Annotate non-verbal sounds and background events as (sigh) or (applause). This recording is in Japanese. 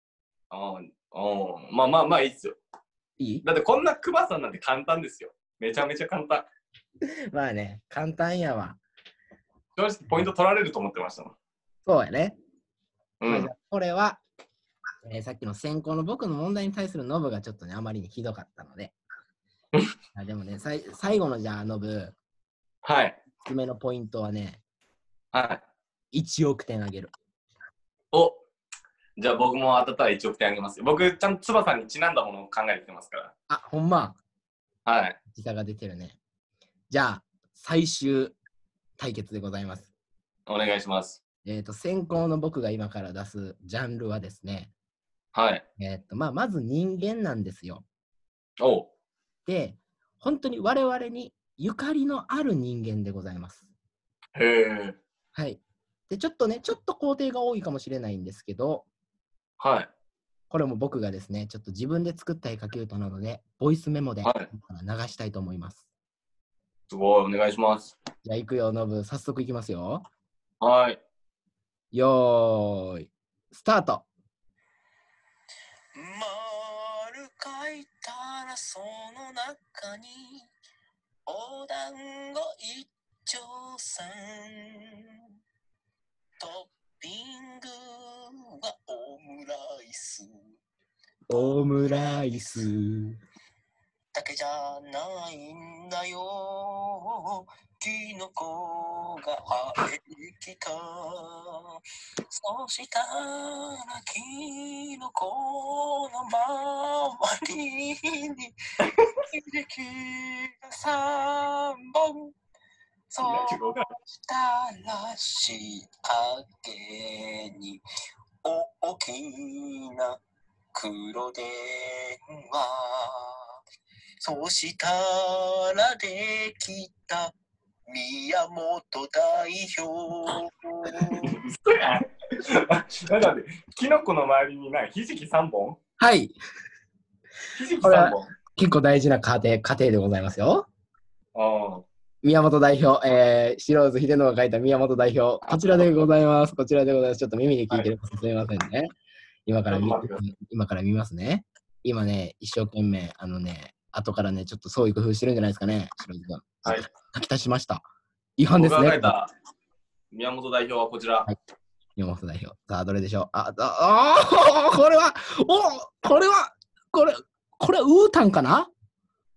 うん、うん。まあまあまあいいっすよ。いいだってこんなクマさんなんて簡単ですよ。めちゃめちゃ簡単。まあね、簡単やわ。正直ポイント取られると思ってましたもん。そうやね。うまあじんゃ。あこれは、えーさっきの先行の僕の問題に対するノブがちょっとね、あまりにひどかった (laughs) ので。あでもね、さい最後のじゃあノブ、はい。つめのポイントはね、はい。 1億点あげる。おじゃあ僕も当たったら1億点あげますよ。僕、ちゃんとツバさんにちなんだものを考えてきてますかあ、ほんま、ら。はい。時差が出てるね。じゃあ、最終対決でございます。お願いします。えっ、と、先行の僕が今から出すジャンルはですね、はい。えっ、と、まあ、まず人間なんですよ。おうで、本当に我々にゆかりのある人間でございます。へえ。はい。で、ちょっとね、ちょっと工程が多いかもしれないんですけど、はい。これも僕がですね、ちょっと自分で作った絵描き歌なので、ボイスメモでは流いしたいと思います。すごい。お願いします。じゃあ、行くよ、ノブ。早速行きますよ。はい。よーい、スタート丸書いたらその中にお団子一丁さんトッピングはオムライスオムライス。だけじゃないんだよキノコが生えてきたそしたらキノコの周りに樹が三本そうしたら仕上げに大きな黒電話そうしたらできた宮本代表嘘やん。 (laughs) なんだって、キノコの周りにない、ひじき3本はい、ひじきこれ3本結構大事な過程、過程でございますよ。ああ。宮本代表、えー、白津秀信が書いた宮本代表、こちらでございます。こちらでございます。ちょっと耳で聞いてるかすみませんね。今から見ちょっと待ってく、今から見ますね。今ね、一生懸命、あのね、後からね、ちょっと創意工夫してるんじゃないですかね、白津君。はい。書き足しました。違反で僕すがね。書いた宮本代表はこちら。宮本代表。さあ、どれでしょうあ、あ、あーこれは、おこれは、これ、これはウータンかな